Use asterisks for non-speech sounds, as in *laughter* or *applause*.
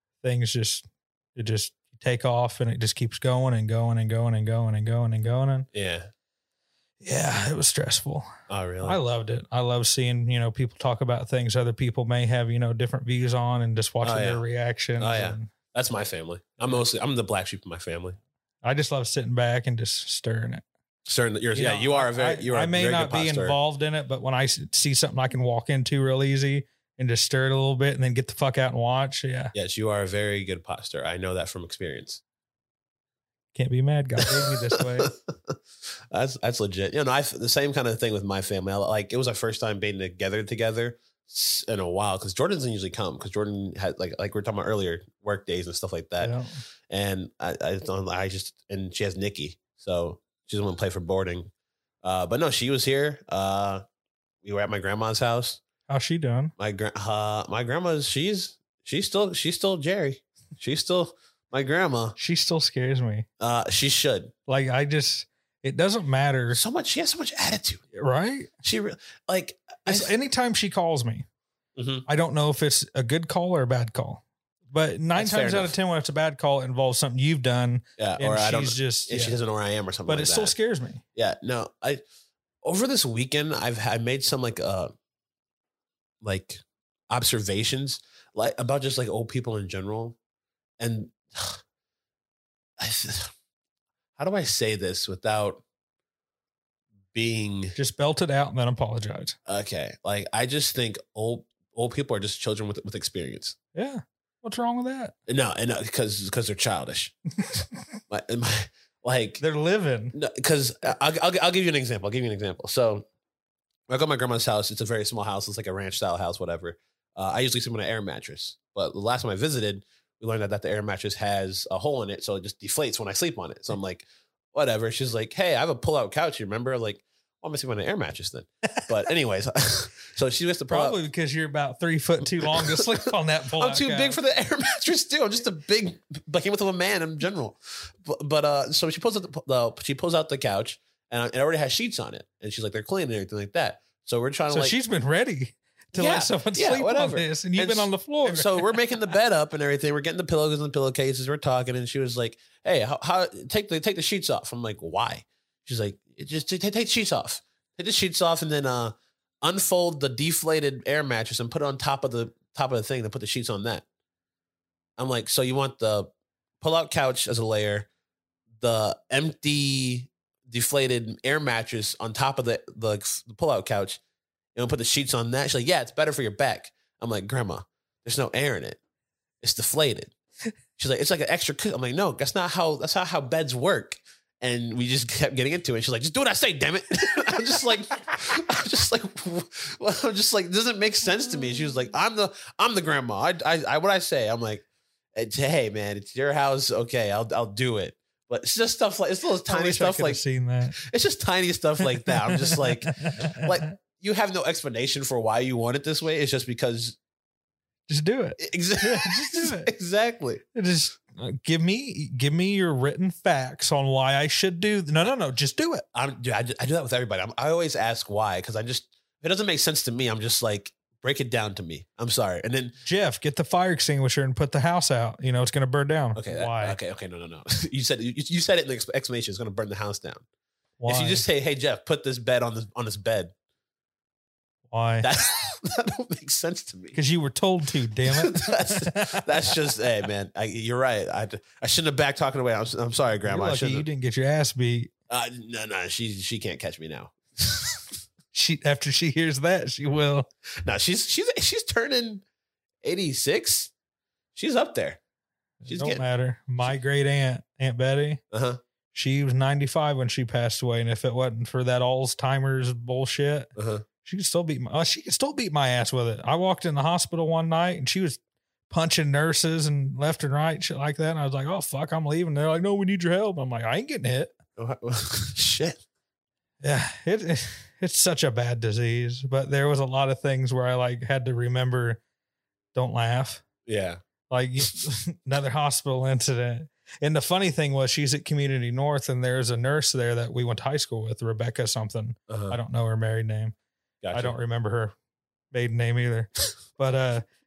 things just it just take off and it just keeps going and going and going and going and going and going. And yeah. yeah, it was stressful. Oh, really? I loved it. I love seeing, you know, people talk about things other people may have, you know, different views on and just watching Oh, yeah. their reactions. Oh, yeah. and that's my family. I'm mostly I'm the black sheep of my family. I just love sitting back and just stirring it. Certain yours, yeah. know, you are I- a very you are. I a may very not good pot be stirrer. involved in it, but when I s- see something I can walk into real easy and just stir it a little bit and then get the fuck out and watch. Yeah. Yes, you are a very good poster. I know that from experience. Can't be mad. God gave me this way. *laughs* that's that's legit. You know, I the same kind of thing with my family. I, like it was our first time being together together s- in a while because Jordan doesn't usually come because Jordan had like like we were talking about earlier work days and stuff like that. Yeah. And I I, just don't- I just and she has Nikki, so she doesn't want to play for boarding. Uh, but no, she was here. Uh, we were at my grandma's house. How's she doing? My gra- uh, my grandma's she's she's still she's still Jerry. She's still my grandma. She still scares me. Uh, she should. Like I just, it doesn't matter. There's so much. She has so much attitude. Right. She re- like I It's anytime she calls me, Mhm. I don't know if it's a good call or a bad call. But nine That's fair times out enough. of ten, when it's a bad call, it involves something you've done, Yeah, and or she's I don't. just. and she yeah. doesn't know where I am or something. But like it still that. scares me. Yeah, no. I over this weekend, I've I made some like uh like observations like about just like old people in general, and *sighs* I, s- how do I say this without being Just belt it out and then apologize. okay? Like I just think old old people are just children with with experience. Yeah. What's wrong with that? No, and because because they're childish. My- my- like They're living. because I'll, I'll, I'll give you an example. I'll give you an example. So I go to my grandma's house. It's a very small house. It's like a ranch style house, whatever. Uh, I usually sleep on an air mattress, but the last time I visited, we learned that, that the air mattress has a hole in it, so it just deflates when I sleep on it. So I'm like, whatever. She's like, hey, I have a pull out couch. You remember? Like, well, I'm gonna sleep on an air mattress then. But anyways, *laughs* so she gets to pull out- Probably because you're about three foot too long to sleep on that *laughs* pole. I'm too big for the air mattress too. I'm just a big behemoth of a man in general. But, but uh, so she pulls out the, the she pulls out the couch and it already has sheets on it, and she's like they're clean and everything like that. So we're trying So to like she's been ready to Yeah, let someone yeah, sleep whatever. on this, and you've And been s- on the floor. and so we're making the bed up and everything. We're getting the pillows and the pillowcases. We're talking, and she was like, "Hey, how, how take the take the sheets off?" I'm like, "Why?" She's like, "It "Just take, take the sheets off. Take the sheets off, and then uh, unfold the deflated air mattress and put it on top of the top of the thing to put the sheets on that. I'm like, so you want the pull out couch as a layer, the empty deflated air mattress on top of the the, the pull out couch, and we'll put the sheets on that. She's like, yeah, it's better for your back. I'm like, grandma, there's no air in it. It's deflated. She's like, it's like an extra. Cu-. I'm like, no, that's not how that's not how beds work. And we just kept getting into it. She's like, just do what I say, damn it. *laughs* I'm just like, I'm just like, *laughs* well, I'm just like, doesn't make sense to me. She was like, I'm the I'm the grandma. I I, I what I say. I'm like, it's- hey man, it's your house. Okay, I'll I'll do it. But it's just stuff like it's little I tiny wish I stuff could have like seen that. it's just tiny stuff like that. I'm just like, like you have no explanation for why you want it this way. It's just because *laughs* *laughs* just do it. exactly, *laughs* Yeah, just do it. exactly. Just uh, give me give me your written facts on why I should do. No, no, no. Just do it. I'm, dude, I, do- I do that with everybody. I'm, I always ask why because I just if it doesn't make sense to me. I'm just like break it down to me. I'm sorry. And then Jeff, get the fire extinguisher and put the house out. You know it's going to burn down. okay, that- uh, why? okay, okay. No, no, *laughs* no. you said you, you said it in the ex- explanation. It's going to burn the house down. Why? If you just say, hey Jeff, put this bed on this on this *laughs* bed, why? that that don't make sense to me. Because you were told to. Damn it. *laughs* That's- *laughs* That's just hey man. I, you're right. I I shouldn't have back talking away. I'm, s- I'm sorry, You're Grandma. I lucky shouldn't you have- didn't get your ass beat. Uh, no, no, she she can't catch me now. *laughs* She after she hears that, she will. No, she's she's she's turning eighty six. She's up there. It She's don't getting- matter. My great aunt, Aunt Betty, Uh huh. she was 95 when she passed away. And if it wasn't for that Alzheimer's bullshit, Uh huh. she could still beat my oh, she could still beat my ass with it. I walked in the hospital one night and she was punching nurses and left and right, shit like that. And I was like, oh fuck, I'm leaving. They're like, no, we need your help. I'm like, I ain't getting hit. *laughs* Shit. Yeah, it it's such a bad disease. But there was a lot of things where I like had to remember, don't laugh. Yeah. like *laughs* you- another hospital incident. And the funny thing was, she's at Community North, and there's a nurse there that we went to high school with, Rebecca something. Uh-huh. I don't know her married name. Gotcha. I don't remember her maiden name *laughs* either. but uh,